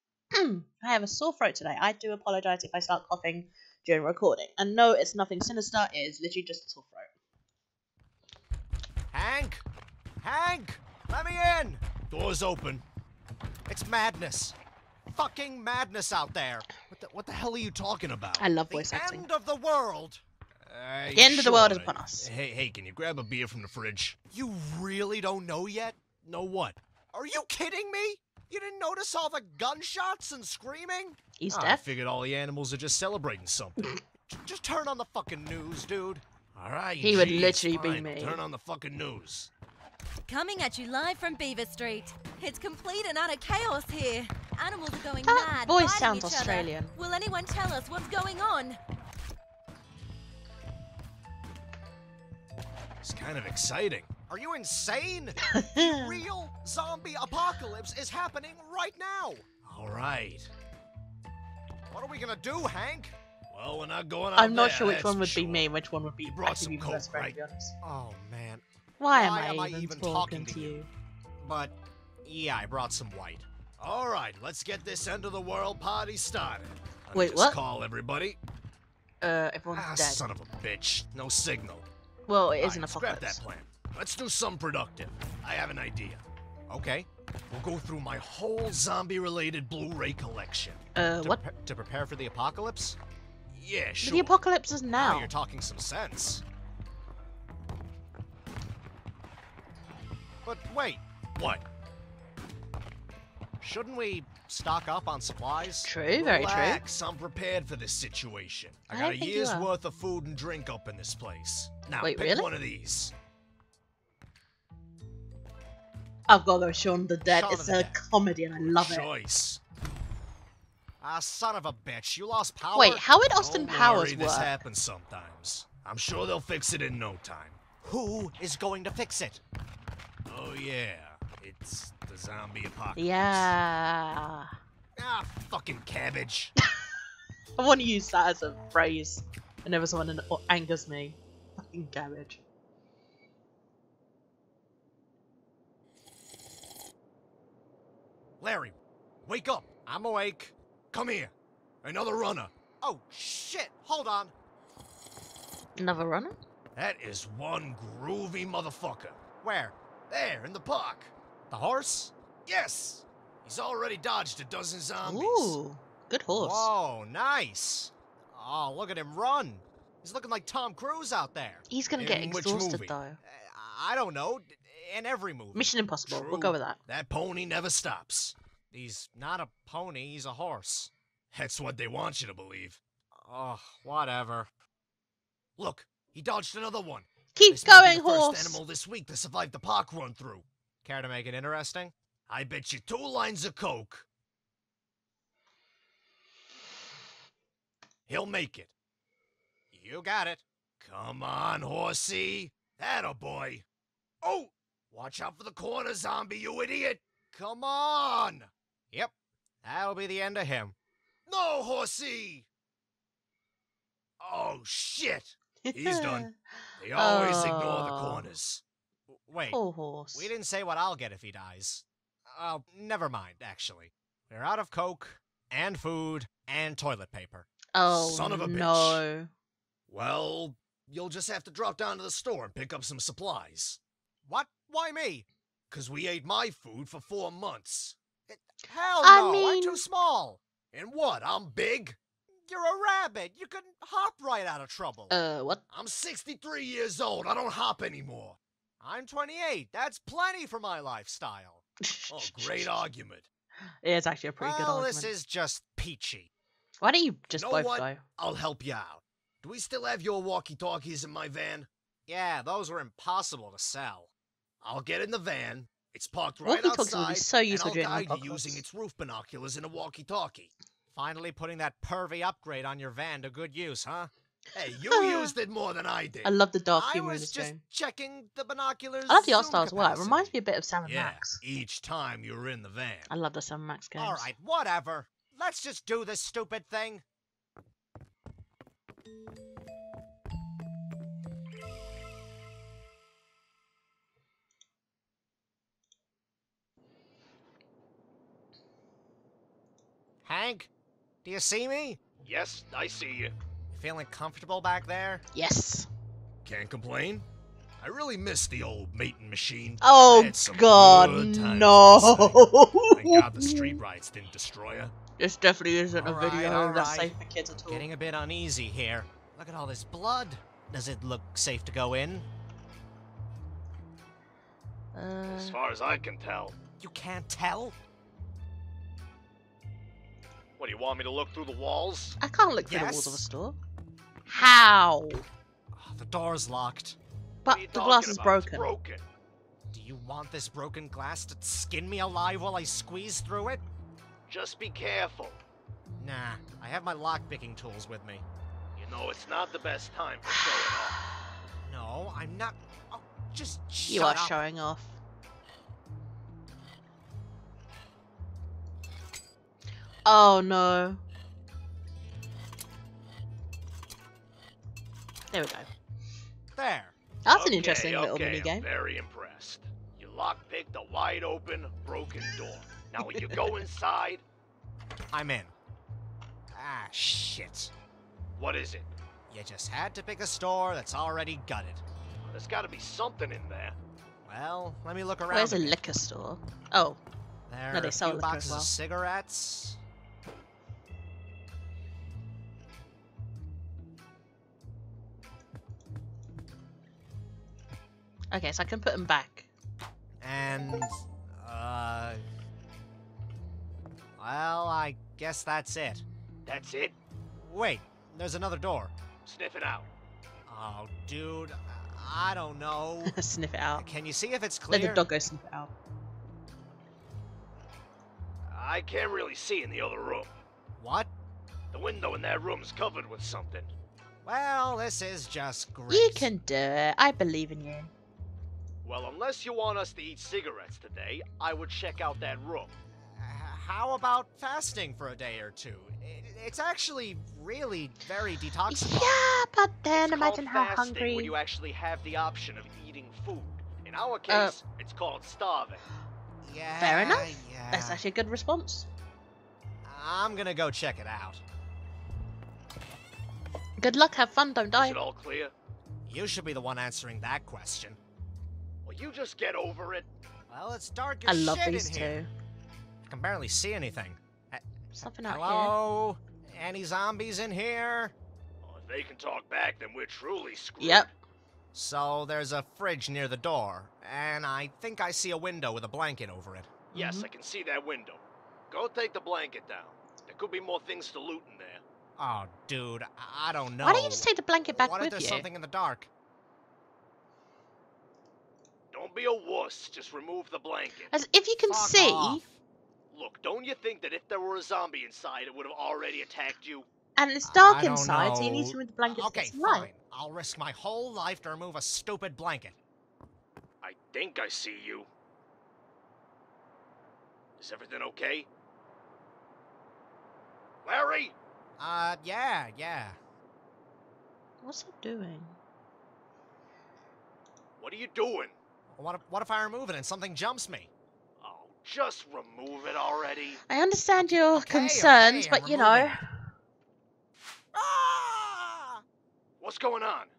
I have a sore throat today. I do apologise if I start coughing during recording. And no, it's nothing sinister, it is literally just a sore throat. Hank! Hank! Let me in! Door's open. It's madness. Fucking madness out there. What the, what the hell are you talking about? I love the voice acting. end of the world. Uh, The end of the world is upon us. Hey, hey, can you grab a beer from the fridge? You really don't know yet? Know what? Are you kidding me? You didn't notice all the gunshots and screaming? He's Ah, I figured all the animals are just celebrating something. Just turn on the fucking news, dude. All right. He would geez, literally be fine, me. Turn on the fucking news. Coming at you live from Beaver Street. It's complete and utter chaos here. Animals are going That mad. voice biting sounds each other. Australian. Will anyone tell us what's going on? It's kind of exciting. Are you insane? the real zombie apocalypse is happening right now. All right. What are we gonna do, Hank? Well, we're not going out I'm not there, sure which one for would be me and which one would be You brought some be my coke, best friend, right? to be honest. Oh man. Why am I, am I even, even talking, talking to you? you? But yeah, I brought some white. All right, let's get this end of the world party started. Wait, just what? Call everybody. Uh, everyone's Ah, dead. son of a bitch. No signal. Well, it is Alright, an scrap apocalypse. that plan. Let's do some productive. I have an idea. Okay. We'll go through my whole zombie-related Blu-ray collection. Uh, to what? prepa- to prepare for the apocalypse? Yeah, But sure. The apocalypse is Now now. you're talking some sense. But wait, what? Shouldn't we stock up on supplies? True, very true. Relax, I'm prepared for this situation. I I got a don't think you year's worth of food and drink up in this place. Now, Wait, pick really? one of these. I've got to go Shaun the Dead. Shaun it's the a Dead. comedy and I love it. Choice. Ah, son of a bitch, you lost power. Wait, how would Austin Don't Powers worry, This happens sometimes. I'm sure they'll fix it in no time. Who is going to fix it? Oh yeah, it's the zombie apocalypse. Yeah. Ah, fucking cabbage. I want to use that as a phrase whenever someone an- angers me. Fucking cabbage. Larry, wake up. I'm awake. Come here. Another runner. Oh shit! Hold on. Another runner? That is one groovy motherfucker. Where? There, in the park. The horse? Yes. He's already dodged a dozen zombies. Ooh, good horse. Whoa, nice. Oh, look at him run. He's looking like Tom Cruise out there. He's gonna get In which exhausted though. Uh, I don't know. In every movie. Mission Impossible. We'll go with that. That pony never stops. He's not a pony, he's a horse. That's what they want you to believe. Oh, whatever. Look, he dodged another one. Keep This might be going, the first animal this week to survive the park run through. Care to make it interesting? I bet you two lines of coke. He'll make it. You got it. Come on, horsey. That a boy. Oh, watch out for the corner, zombie, you idiot. Come on. Yep, that'll be the end of him. No, horsey. Oh, shit. He's done. They always ignore the Oh. corners. Wait, Poor horse. we didn't say what I'll get if he dies. Oh, never mind, actually. We're out of Coke, and food, and toilet paper. Oh Son of a bitch. Well, you'll just have to drop down to the store and pick up some supplies. What? Why me? Because we ate my food for four months. Hell I no, I'm too small. And what, I'm big? You're a rabbit. You can hop right out of trouble. Uh, what? I'm 63 years old. I don't hop anymore. I'm 28. That's plenty for my lifestyle. Oh, great argument. Yeah, it's actually a pretty good well, argument. this is just peachy. Why don't you just know both what? go? I'll help you out. Do we still have your walkie-talkies in my van? Yeah, those were impossible to sell. I'll get in the van. It's parked right outside, would be so and useful I'll during guide you using its roof binoculars in a walkie-talkie. Finally putting that pervy upgrade on your van to good use, huh? Hey, you used it more than I did. I love the dark I humor in was this just game. checking the binoculars. I love the art style as well. It reminds me a bit of Sam and Yeah, Max. each time you were in the van. I love the Sam and Max games. All right, whatever. let's just do this stupid thing. Hank, do you see me? Yes, I see you. Feeling comfortable back there? Yes. Can't complain. I really miss the old mating machine. Oh I had some god, no. with. Thank God the street riots didn't destroy her. this definitely isn't a Alright, video that's alright. safe for kids at all. Getting a bit uneasy here. Look at all this blood. Does it look safe to go in? Uh, As far as I can tell. You can't tell? What do you want me to look through the walls? I can't look through the walls of a store. How? Oh, the door's locked. But What are you the glass is broken. Broken. Do you want this broken glass to skin me alive while I squeeze through it? Just be careful. Nah, I have my lock-picking tools with me. You know it's not the best time for showing off. No, I'm not. Oh, just shut You are up. showing off. Oh no. There we go. There. That's an Okay, interesting little okay, mini I'm game. very impressed. You lockpicked a wide open, broken door. Now when you go inside, I'm in. Ah, shit. what is it? You just had to pick a store that's already gutted. There's got to be something in there. Well, let me look around. Where's a bit. liquor store? Oh, There No, are they a sell few boxes well. of cigarettes. Okay, so I can put them back. And, uh. Well, I guess that's it. That's it? Wait, there's another door. Sniff it out. Oh, dude, I don't know. sniff it out. Can you see if it's clear? Let clear? the dog go sniff it out. I can't really see in the other room. What? The window in that room's covered with something. Well, this is just great. You can do it. I believe in you. Well, unless you want us to eat cigarettes today, I would check out that room. Uh, How about fasting for a day or two? It's actually really very detoxifying. Yeah, but then It's imagine called how fasting hungry. when you actually have the option of eating food. In our Uh, case, it's called starving. Yeah, Fair enough. Yeah. That's actually a good response. I'm gonna go check it out. Good luck, have fun, don't die. Is die. it all clear? You should be the one answering that question. Well, you just get over it. Well, it's dark I as love shit these in two. here. I can barely see anything. Something out here. Hello? Any zombies in here? Well, if they can talk back, then we're truly screwed. Yep. So there's a fridge near the door, and I think I see a window with a blanket over it. Yes, Mhm. I can see that window. Go take the blanket down. There could be more things to loot in there. Oh, dude, I I don't know. Why don't you just take the blanket back what if with there's you? something in the dark? Don't be a wuss. Just remove the blanket. As if you can Fuck see, off. Look, don't you think that if there were a zombie inside, it would have already attacked you? and it's dark I don't inside, so you need to remove the blanket to Okay, get some light. fine. I'll risk my whole life to remove a stupid blanket. I think I see you. Is everything okay? Larry! Uh, yeah, yeah. What's it doing? What are you doing? What if, what if I remove it and something jumps me? Oh, just remove it already. I understand your Okay, concerns, okay, but I'm you know, Ah! What's going on?